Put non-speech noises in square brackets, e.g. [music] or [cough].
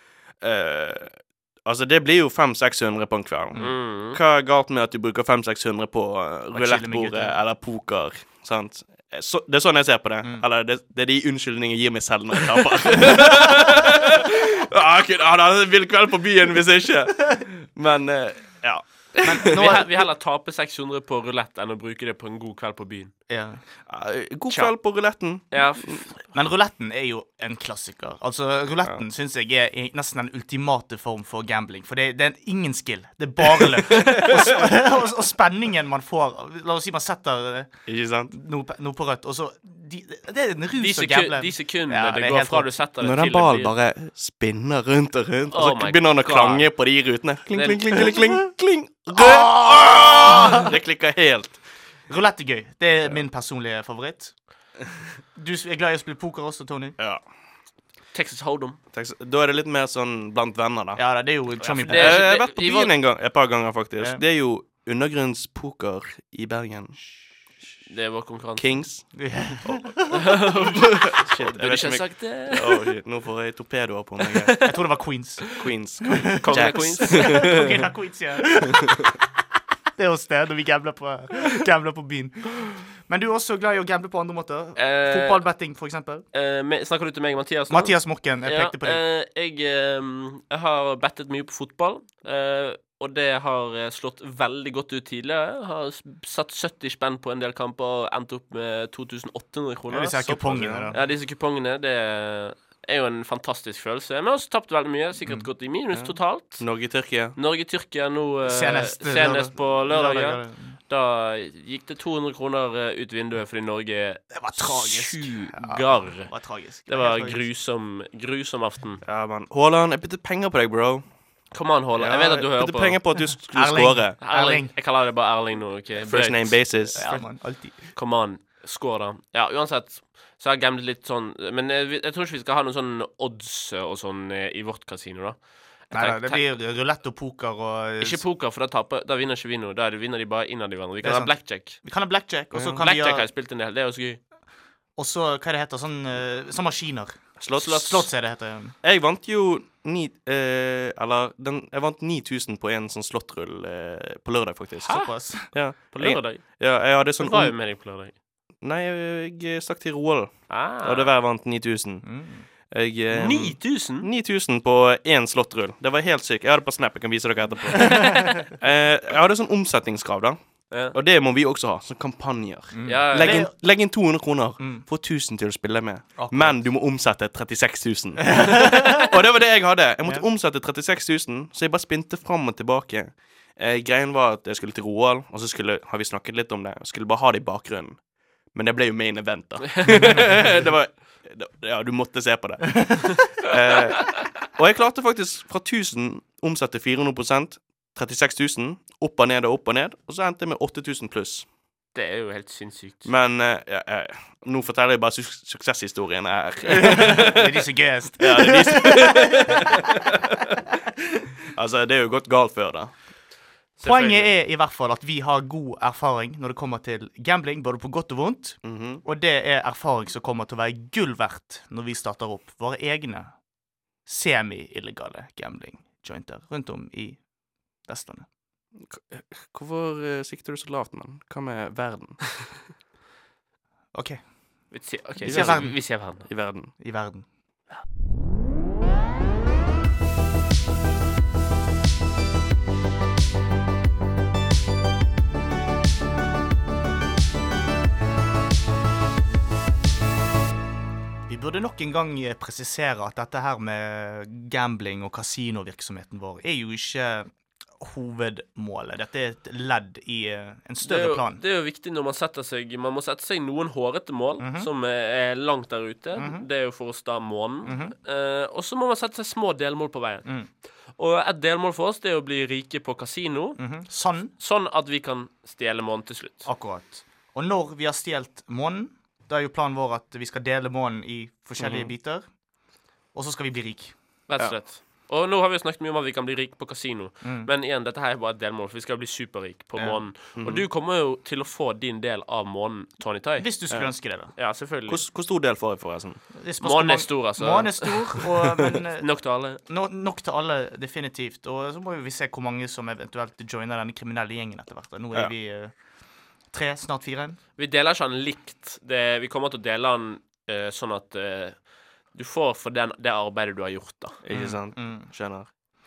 Eh, altså, det blir jo 500-600 på en kveld. Mm. Hva er galt med at du bruker 500-600 på eh, med roulettebordet gutter. eller poker? Sant? Eh, Så, det er sånn jeg ser på det. Eller det, det er de unnskyldningene jeg gir meg selv når jeg taper. [laughs] ah, jeg kunne hatt en vill kveld på byen hvis ikke. Men eh, ja. [laughs] Vi, he- vi heller tape 600 på rulett enn å bruke det på en god kveld på byen. Ja. Eh, God kveld på ruletten. Ja, f- Men ruletten er jo en klassiker. Altså, Ruletten synes syns jeg er i- nesten den ultimate form for gambling. For det, det er ingen skill. Det er bare [laughs] løp. og, s- og, s- og spenningen man får La oss si man setter eh, Ikke sant? noe, pe- noe på rødt, og så de, Det er en de, rus å seku gamble. de sekundene Ja, det det er går helt fra rått. du setter det Når den til det ballen blir bare spinner rundt og rundt, Oh og så my begynner den å God. klange på de rutene Kling, Det- sånn- kling, kling, kling, kling, kling. Rød. Ah! Det klikker helt. Rulett er gøy. Det er min personlige favoritt. [laughs] Du s- er glad i å spille poker også, Tony? Ja. Texas Hold'em. Takk s- Da er det litt mer sånn blant venner, da. Ja, da, det er jo chummy poker. for det er Jeg ikke- har vært på vi var- byen en gang, et par ganger, faktisk. Ja. Det er jo undergrunnspoker i Bergen. Det er vår konkurranse. Kings. Shit, jeg Burde ikke ha vet ikke om jeg... sagt det. eh, Åh, shit, nå får jeg torpedoer på [laughs] meg. [laughs] Jeg tror det var Queens. Queens. Kongen av Jacks. [laughs] Queens. Kongen av Queens, ja. [laughs] Det er oss det, når vi gambler på, gambler på byen. Men du er også glad i å gamble på andre måter? Eh, Fotballbetting, for eksempel? Eh, me- snakker du til meg, Mathias? nå? Mathias Morken, jeg Ja, pekte på deg. eh, jeg, eh, jeg har bettet mye på fotball. eh, og det har eh, slått veldig godt ut tidligere. Jeg har s- satt 70 spenn på en del kamper og endt opp med 2800 Ja, kroner. Altså. Disse her såpass, kupongene, ja. da. Ja, disse kupongene, det er jo en fantastisk følelse. Men jeg har også tapt veldig mye. Sikkert gått i minus totalt. Mm. Norge-Tyrkia. Norge-Tyrkia nå eh, Senest, eh, senest lørdag. på lørdag. ja. Lørdag, Da gikk det 200 kroner eh, ut vinduet fordi Norge Det var tragisk. suger. Det var tragisk. Det var helt tragisk. grusom, grusom aften. Ja, mann. Haaland, jeg bytter penger på deg, bro. Kom an, Haaland. Jeg Ja, vet at du hører bytter på. penger på at du skulle Erling. score. Erling. Erling. Jeg kaller det bare Erling nå. ok? First Brøyt. name basis. Ja, man, alltid. Kom an. Skår, da. Ja, uansett. Så jeg har gamblet litt sånn Men jeg, vi- jeg tror ikke vi skal ha noen sånn odds og sånn eh, i vårt kasino, da. Jeg Nei da, tenk- det tenk- blir rulett og poker og eh, Ikke poker, for da, taper, da vinner ikke vi noe. Da er det- vinner de bare innad i hverandre. Vi Det er kan ha sant. blackjack. Vi kan ha blackjack, og så kan vi Mm. Blackjack ha har jeg spilt en del. Det er jo så gøy. Og så, hva det heter sånn eh, Sånn maskiner. Slott. Slotts er det heter. eh, ja. Jeg vant jo ni, eh, Eller den, jeg vant 9000 på en sånn slottrull eh, på lørdag, faktisk. Såpass. Ja. På lørdag. Jeg, ja, jeg hadde Du sånn var jo ung- med deg på lørdag. Nei, jeg, jeg stakk til Roald, Ah. og det var jeg vant 9000. [laughs] Mm. Jeg Ehm, eh, 9000? 9000 på én [laughs] slottrull. Det var helt sykt. Jeg hadde på Snap. Jeg kan vise dere etterpå. eh, jeg hadde sånn omsetningskrav, da. Ja. Og det må vi også ha, som kampanjer. Ja, ja. Legg inn, legg inn 200 kroner. Mm. Få 1000 til å spille med. Akkurat. Men du må omsette 36 000. og det var det jeg hadde. Jeg måtte omsette 36 000, så jeg bare spinte fram og tilbake. Eh, greien var at jeg skulle til Roald, og så skulle, har vi snakket litt om det. Og skulle bare ha det i bakgrunnen. Men det ble jo main event, da. det var det, Ja, du måtte se på det. eh, og jeg klarte faktisk fra 1000 omsette 400 36 000. Opp og ned og opp og ned. Og så endte jeg med 8000 pluss. Det er jo helt sinnssykt. Men eh, ja, ja, nå forteller jeg bare su suksesshistorien her. [laughs] Det er de som er gøyest. Ja, det viser- [laughs] altså, det er jo gått galt før, da. Poenget er i hvert fall at vi har god erfaring når det kommer til gambling, både på godt og vondt. Mhm. Og det er erfaring som kommer til å være gull verdt når vi starter opp våre egne semi-illegale gambling-jointer rundt om i Vestlandet. Hvorfor eh, sikter du så lavt, mann? Hva med verden? OK, Vi ser, ok, Vi vi, ser ser verden. vi ser verden. I verden. i verden. Vi burde nok en gang eh, presisere at dette her med gambling og kasinovirksomheten vår er jo ikke hovedmålet. Dette er et ledd i eh, en Det er, større jo, plan. det er jo viktig når man setter seg Man må sette seg noen hårete mål Mhm. som er er langt der ute. Det er jo for oss da månen. Eh, og så må man sette seg små delmål på veien. Mhm. Mm. Og et delmål for oss det er å bli rike på kasino, Mhm. Sann sånn at vi kan stjele månen til slutt. Akkurat. Og når vi har stjålet månen, da er jo planen vår at vi skal dele månen i Mhm. forskjellige biter. Og så skal vi bli rik. Rett og slett. Og nå har vi jo snakket mye om at vi kan bli rike på kasino, Mm. men igjen, dette her er bare et delmål, for vi skal bli superrike på Ja. Mm-hmm. månen. Og du kommer jo til å få din del av månen, Tony Tai. Hvis du skulle ønske det, da. Ja, selvfølgelig. Hvor, s- hvor stor del får jeg, forresten? Det spørs hvor Månen mange- er stor, altså. Månen er stor, og, [laughs] men eh, Nok til alle. no, nok til alle, definitivt. Og så må vi se hvor mange som eventuelt joiner denne kriminelle gjengen etter hvert. da. Nå er Ja. vi eh, tre, snart fire. Vi deler ikke den likt. Det, vi kommer til å dele den eh, sånn at eh, du får for den, det arbeidet du har gjort, da. Ikke sant? Mm. Skjønner.